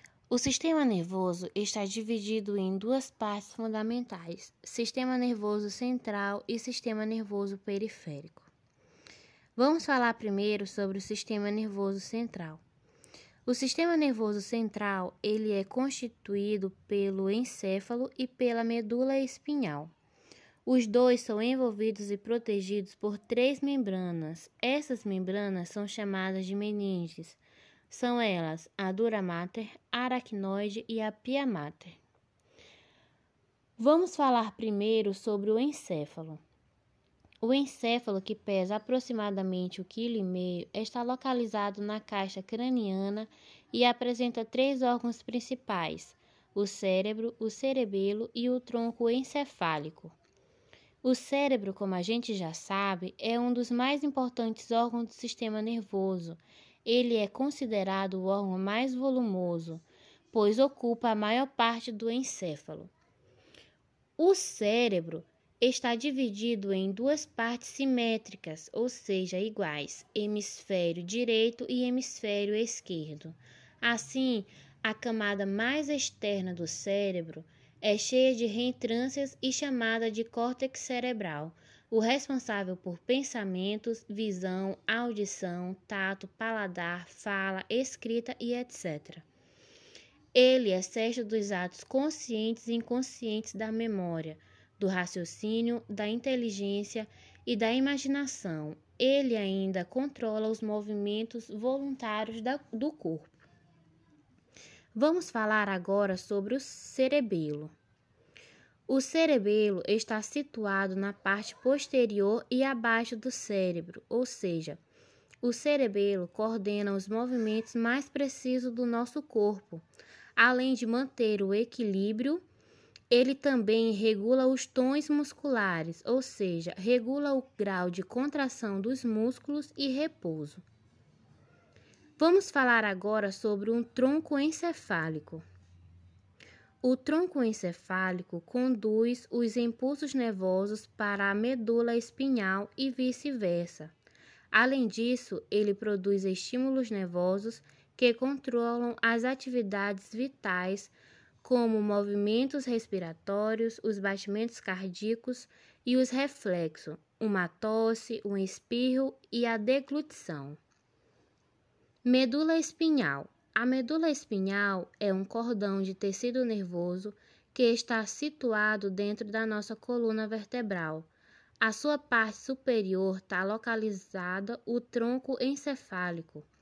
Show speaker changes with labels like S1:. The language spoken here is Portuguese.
S1: O sistema nervoso está dividido em duas partes fundamentais: sistema nervoso central e sistema nervoso periférico. Vamos falar primeiro sobre o sistema nervoso central. O sistema nervoso central, ele é constituído pelo encéfalo e pela medula espinhal. Os dois são envolvidos e protegidos por três membranas. Essas membranas são chamadas de meninges. São elas a dura mater, a aracnoide e a pia mater. Vamos falar primeiro sobre o encéfalo. O encéfalo, que pesa aproximadamente 1,5 kg, está localizado na caixa craniana e apresenta três órgãos principais: o cérebro, o cerebelo e o tronco encefálico. O cérebro, como a gente já sabe, é um dos mais importantes órgãos do sistema nervoso. Ele é considerado o órgão mais volumoso, pois ocupa a maior parte do encéfalo. O cérebro está dividido em duas partes simétricas, ou seja, iguais, hemisfério direito e hemisfério esquerdo. Assim, a camada mais externa do cérebro é cheia de reentrâncias e chamada de córtex cerebral, o responsável por pensamentos, visão, audição, tato, paladar, fala, escrita e etc. Ele é sede dos atos conscientes e inconscientes da memória, do raciocínio, da inteligência e da imaginação. Ele ainda controla os movimentos voluntários da, do corpo. Vamos falar agora sobre o cerebelo. O cerebelo está situado na parte posterior e abaixo do cérebro, ou seja, o cerebelo coordena os movimentos mais precisos do nosso corpo. Além de manter o equilíbrio, ele também regula os tons musculares, ou seja, regula o grau de contração dos músculos e repouso. Vamos falar agora sobre um tronco encefálico. O tronco encefálico conduz os impulsos nervosos para a medula espinhal e vice-versa. Além disso, ele produz estímulos nervosos que controlam as atividades vitais, como movimentos respiratórios, os batimentos cardíacos e os reflexos, uma tosse, um espirro e a deglutição. Medula espinhal. A medula espinhal é um cordão de tecido nervoso que está situado dentro da nossa coluna vertebral. A sua parte superior está localizada o tronco encefálico.